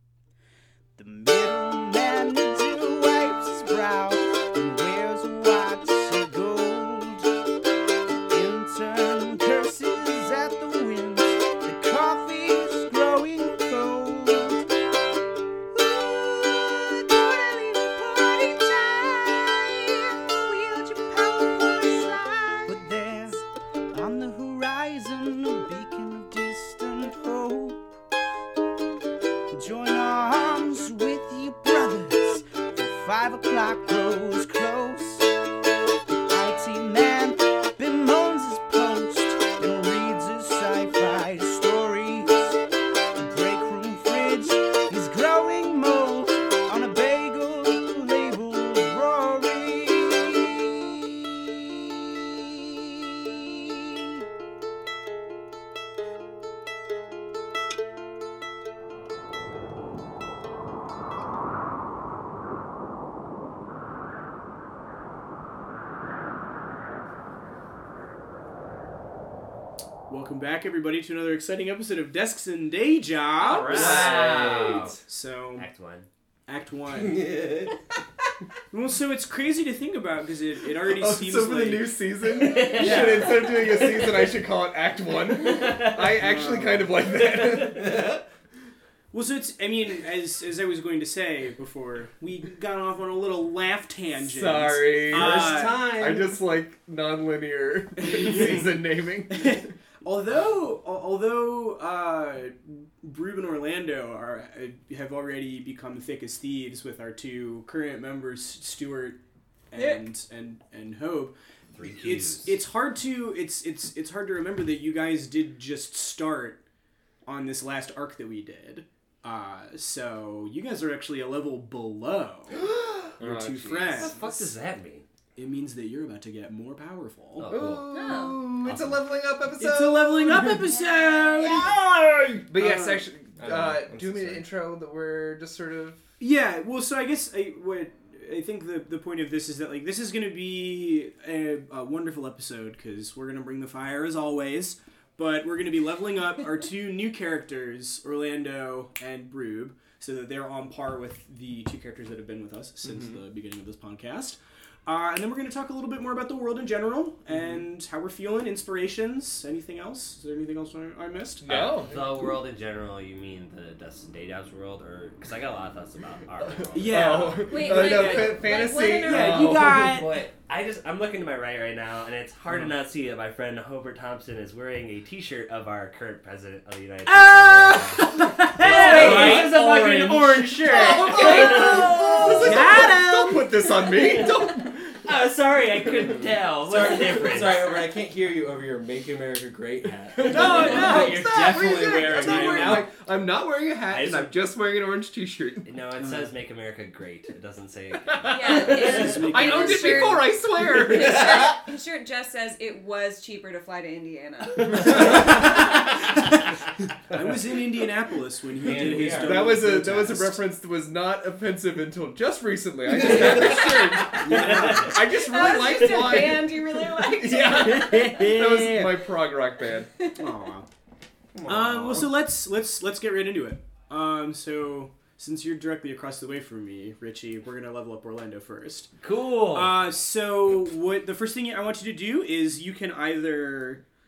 The middleman needs to wipe his brow and wears a watch of gold. Intern curses at the wind. The coffee's growing cold. Ooh, totally party time. Wield your power for a slide. But there's on the horizon a beacon of distant hope. Join arms with your brothers. for Five o'clock grows close. IT man bemoans his post and reads his sci-fi stories. The break room fridge is growing mold on a bagel labeled Rory. Welcome back, everybody, to another exciting episode of Desks and Day Jobs. Wow. So, Act one. Act One. well, so it's crazy to think about because it, it already Oh, seems so for like the new season, should, instead of doing a season, I should call it Act One. I actually kind of like that. Um, Well, so it's. I mean, as as I was going to say before, we got off on a little laugh tangent. Sorry, Uh, time. I just like non-linear season naming. Although, al- although uh, Rube and Orlando are uh, have already become thick as thieves with our two current members, Stuart and and and Hope. Three It's Qs. it's hard to it's it's it's hard to remember that you guys did just start on this last arc that we did. Uh, so you guys are actually a level below your Oh, two What the friends. fuck does that mean? It means that you're about to get more powerful. Oh, cool. Ooh, It's a Awesome. leveling up episode. It's a leveling up episode. But yes, Uh, actually, I don't know. uh, I'm do you want so me to sorry. intro that we're just sort of Yeah, well, so I guess I what I think the the point of this is that like this is gonna be a, a wonderful episode because we're gonna bring the fire as always, but we're gonna be leveling up our two new characters, Orlando and Brube, so that they're on par with the two characters that have been with us since the beginning of this podcast. Uh, and then we're going to talk a little bit more about the world in general and how we're feeling, inspirations, anything else? Is there anything else I, I missed? no. The world in general, you mean the Dustin Day Jobs world, or because I got a lot of thoughts about our world. Oh. Yeah. Oh, Wait, oh, like- no, like- fa- like fantasy. what in a Yeah, no. you got. But I just I'm looking to my right right now, and it's hard to not see that my friend Hobart Thompson is wearing a T-shirt of our current president of the United States. of America. Hey! this is a fucking orange shirt. I was like, Got don't, him! don't put this on me. Don't. oh, sorry, I couldn't tell. What's the difference? Sorry, Robert, I can't hear you over your "Make America Great" hat. no, no, you're stop, definitely what are you doing? wearing it Stop wearing- now. like, I'm not wearing a hat, I and just- I'm just wearing an orange T-shirt. No, it says "Make America Great." It doesn't say. Yeah, This is it, I owned it before, I His swear. shirt, his shirt just says it was cheaper to fly to Indiana. Oh. I was in Indianapolis when he Man, did we his. E are. double that was a that was protest. a reference that was not offensive until just recently. I just had this shirt. Yeah. I just That really was liked just a why. band you really liked. Yeah, that was my prog rock band. Aw. Um, well, so let's let's let's get right into it. Um, so since you're directly across the way from me, Richie, we're gonna level up Orlando first. Oh. cool. Uh, so what the first thing I want you to do is you can either